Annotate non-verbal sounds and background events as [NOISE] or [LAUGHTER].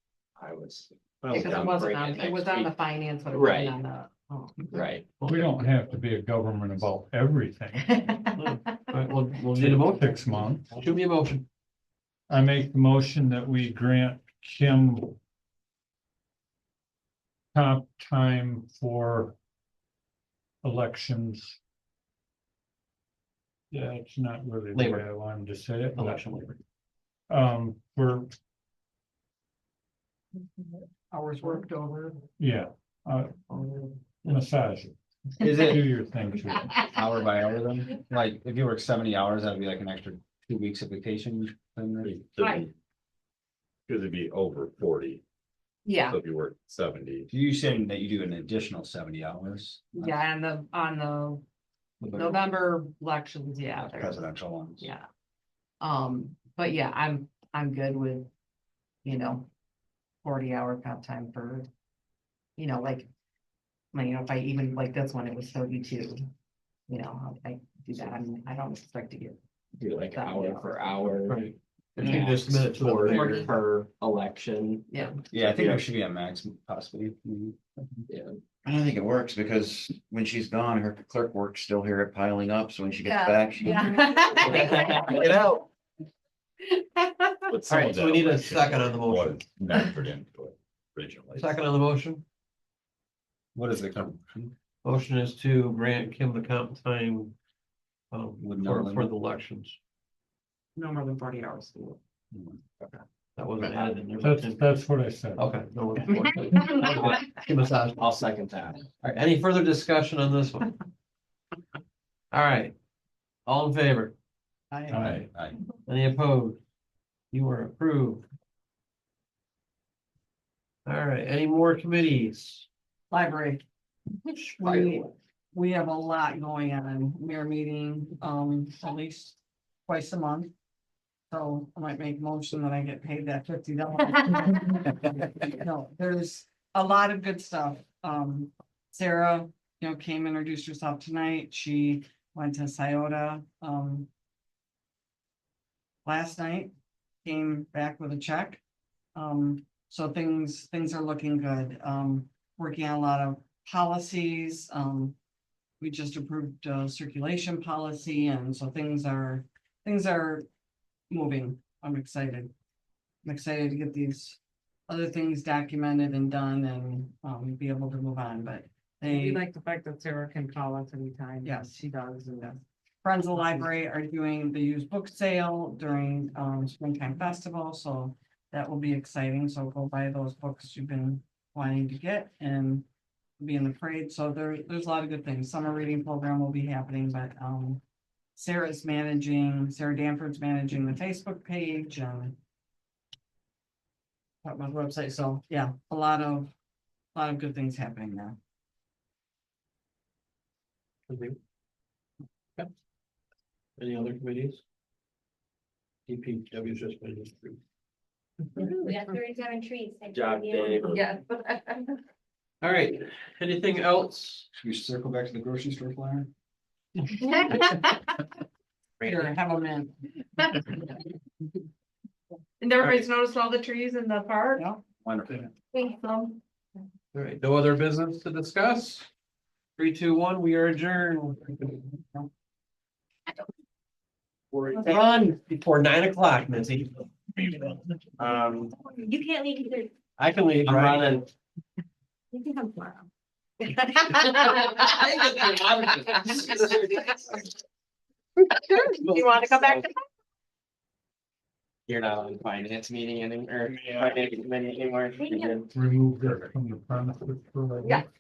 I was, Because it I'm wasn't bringing on, it it was next on the week. finance, but it Right. wasn't on the. oh. right? We don't have to be a government about everything. All All right, we'll, we'll need a motion. Six Six months. Shoot me a motion. I make the motion that we grant Kim comp time for elections. Yeah, it's not really the Labor. way I wanted to say it. but, Election labor. Um, we're, Hours worked over. yeah, uh, massage, it. Is [LAUGHS] do it your thing to it. Uh, Hour by hour then, like, if you work seventy hours, that'd be like an extra two weeks of vacation. then, right? Right. Cause it'd be over forty, [LAUGHS] Yeah, so if you work seventy, You saying that you do an additional seventy hours? yeah, on the, on the That's November elections, yeah, the there's, Presidential ones. yeah. Um, but yeah, I'm, I'm good with, you know, forty hour comp time for, you know, like. I mean, you know, if I even like this one, it was thirty-two, you know, I do that, I mean, I don't expect to get do like hour for hour? Right. I think just a minute to the Or there. per election? Yeah. [LAUGHS] Yeah, I think there should be a max possibly. maybe. I don't think it works because when she's gone, her clerk work's still here at piling up, so when she gets Yeah, back, she. [LAUGHS] Yeah. Get out. but All some right, of so we that need a was just second on the motion. what Medford input originally. Second on the motion, What is the? com- motion is to grant Kim the comp time. Um, With no for, limit. for the elections. No more than forty [LAUGHS] [LAUGHS] hours. That wasn't added in there. That's, that's what I said. Okay. no [LAUGHS] one- Kim massage. All I'll second that. right, any further discussion on this one? All right. All in favor? Aye. Aye. Any opposed? You are approved. All right, any more committees? Library. We, we have a lot going on. We are meeting, um, at least twice a month. So I might make a motion that I get paid that fifty dollars. [LAUGHS] No, there's a lot of good stuff. Um, Sarah, you know, came introduced herself tonight. She went to Sciota, um, last night, came back with a check. Um, so things, things are looking good. Um, working on a lot of policies, um. We just approved uh circulation policy and so things are, things are moving. I'm excited. I'm excited to get these other things documented and done and um be able to move on, but We they, like the fact that Sarah can call us anytime. Yes. She does, and that's Friends of the Library are doing the used book sale during um springtime festival, so. That will be exciting, so go buy those books you've been wanting to get and be in the parade, so there, there's a lot of good things. Summer reading program will be happening, but, um. Sarah's managing, Sarah Danford's managing the Facebook page and. Got my website, so yeah, a lot of, a lot of good things happening now. Any other committees? DPW just been approved. We got thirty-seven trees. Thank you. Job, Dave. Yeah. All right, anything else? Should we circle back to the grocery store flyer? Here, have them in. [LAUGHS] And everybody's noticed all the trees in the park? Wonderful. Um, All right, no other business to discuss? Three, two, one, we are adjourned. We're done before nine o'clock, Missy. Um, You can't leave either. I can leave, I'm right? running. You can come [LAUGHS] tomorrow. You wanna come back? You're not on finance meeting anymore, finance committee anymore. We can- Remove that from the premises for right